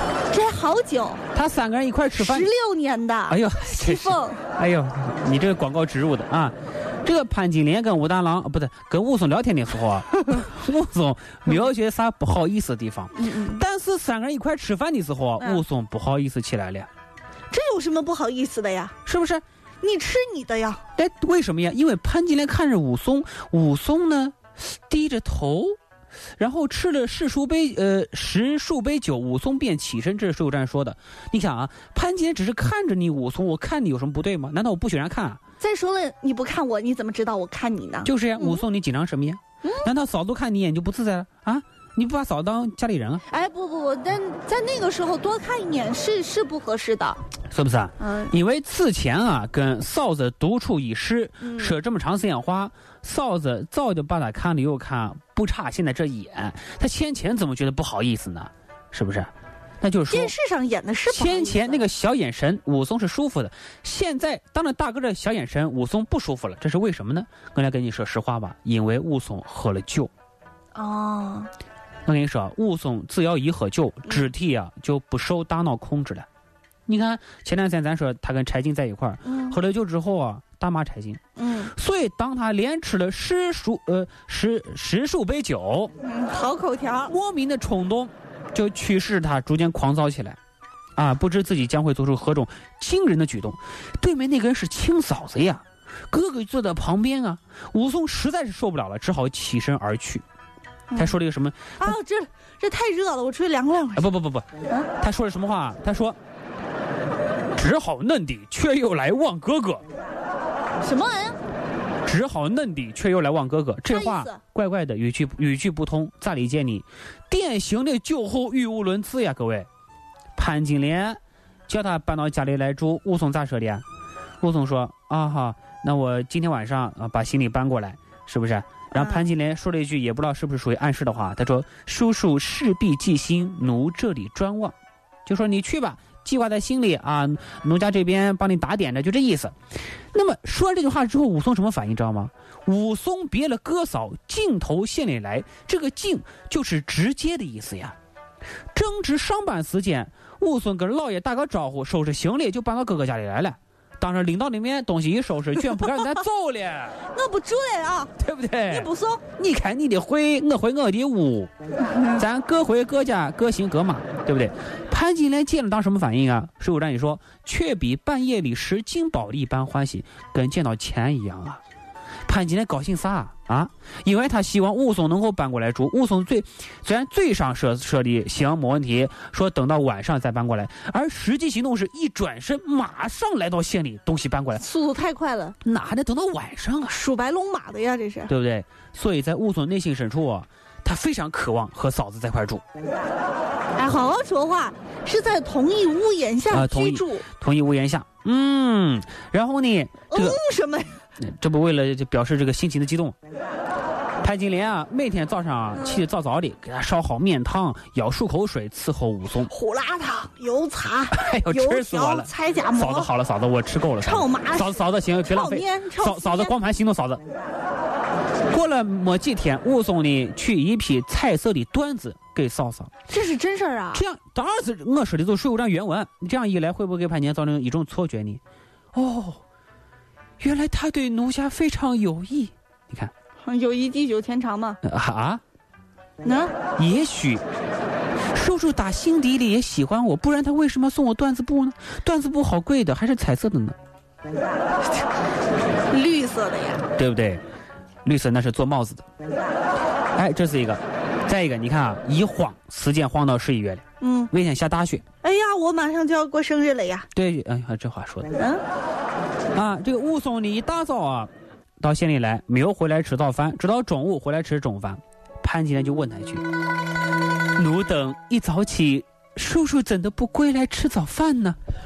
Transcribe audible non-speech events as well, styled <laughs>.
这好酒，他三个人一块儿吃十饭，六年的。哎呦，西真是。凤，哎呦，你这个广告植入的啊！这个潘金莲跟武大郎啊不对，跟武松聊天的时候啊，武松没有些啥不好意思的地方，嗯嗯，但是三个人一块吃饭的时候啊，嗯武松不好意思起来了，这有什么不好意思的呀？是不是？你吃你的呀，哎，为什么呀？因为潘金莲看着武松，武松呢低着头，然后吃了十数杯呃十数杯酒，武松便起身。这是水浒传说的。你想啊，潘金莲只是看着你武松，我看你有什么不对吗？难道我不许人家看啊？再说了，你不看我，你怎么知道我看你呢？就是呀，嗯武松你紧张什么呀？难道嫂子看你一眼就不自在了啊？你不把嫂子当家里人啊？哎，不不不，但在那个时候多看一眼是是不合适的。是不是啊？嗯，因为此前啊，跟嫂子独处一室，嗯说这么长时间话，嫂子早就把他看了又看，不差现在这一眼。他先前怎么觉得不好意思呢？是不是？那就是说电，视上演的是不好意先思前那个小眼神，武松是舒服的。现在当着大哥的小眼神，武松不舒服了，这是为什么呢？我来跟你说实话吧，因为武松喝了酒。哦，我跟你说啊，武松只要一喝酒，肢体啊就不受大脑控制了。你看前两天咱说他跟柴进在一块儿，嗯喝了酒之后啊，大骂柴进。嗯所以当他连吃了十数呃十十数杯酒，嗯，讨口条，莫名的冲动就驱使他逐渐狂躁起来，啊，不知自己将会做出何种惊人的举动。对面那个人是亲嫂子呀，哥哥坐在旁边啊，武松实在是受不了了，只好起身而去。他说了一个什么？啊，嗯这这太热了，我出去凉快凉快啊，。不不不不，他说了什么话？他说：“只好嫩的，却又来望哥哥；什么玩意儿？只好嫩的，却又来望哥哥。”这啥意话思怪怪的，语句语句不通，咋理解你？典型的酒后语无伦次呀，各位。潘金莲叫他搬到家里啊来住，武松咋说的呀？武松说：“啊哈，那我今天晚上啊把行李搬过来，是不是？”然后嗯潘金莲说了一句，也不知道是不是属于暗示的话，他说：“叔叔事必记心，奴这里专望。”就说你去吧，记挂在心里啊，奴家这边帮你打点着，就这意思。那么说完这句话之后，武松什么反应知道吗？武松别了哥嫂，径头县里来。这个“径”就是直接的意思呀。正值上班时间，武松跟老爷打个招呼，收拾行李就搬到哥哥家里来了。当时领到里面东西一收拾，卷铺盖咱走 <laughs> 了，我不出来啊！对不对？你不送，你看你的回，我回我的 <laughs> 屋，咱各回各家，各行各马，对不对？潘金莲见了当什么反应啊？水浒传里说，却比半夜里拾金宝一般欢喜，跟见到钱一样啊。潘金莲高兴啥啊啊？因为她希望武松能够搬过来住。武松最虽然嘴上说说的行没问题，说等到晚上再搬过来，而实际行动是一转身马上来到县里，东西搬过来，速度太快了，哪还能等到晚上啊？属白龙马的呀，这是。对不对？所以在武松内心深处啊，他非常渴望和嫂子在一块儿住。哎，好好说话，是在同一屋檐下啊同居意住，同意屋檐下，嗯，然后呢，这嗯个、什么呀？这不为了就表示这个心情的激动。潘金莲啊，每天早上啊嗯起得早早的，给他烧好面汤，舀漱口水伺候武松。胡辣汤、油茶、哎呦，油吃死我条、了！菜夹嫂子馍、好了，嫂子我吃够了。嫂臭子麻嫂子嫂子行，别浪炒费。面、炒嫂嫂子丝光盘行动，嫂子。过了没几天，武松呢取一批彩色的缎子给嫂嫂。这是真事儿啊！这样当然是我说的就是《水浒传》原文。这样一来，会不会给潘金莲造成一种错觉呢？哦，原来他对奴家非常有意。你看嗯友谊地久天长嘛，嗯呃啊，那、也许叔叔打心底里也喜欢我，不然他为什么送我缎子布呢？缎子布好贵的，还是彩色的呢，绿色的呀，对不对？绿色那是做帽子的。哎，这是一个。再一个，你看啊，一晃时间晃到十一月了，嗯，危险下大雪。哎呀，我马上就要过生日了呀，对，哎呀，这话说的。嗯，啊，这个雾凇呢一大早啊到县里来，没有回来吃早饭，直到中午回来吃中饭。潘金莲就问他一句：“奴等一早起，叔叔怎的不归来吃早饭呢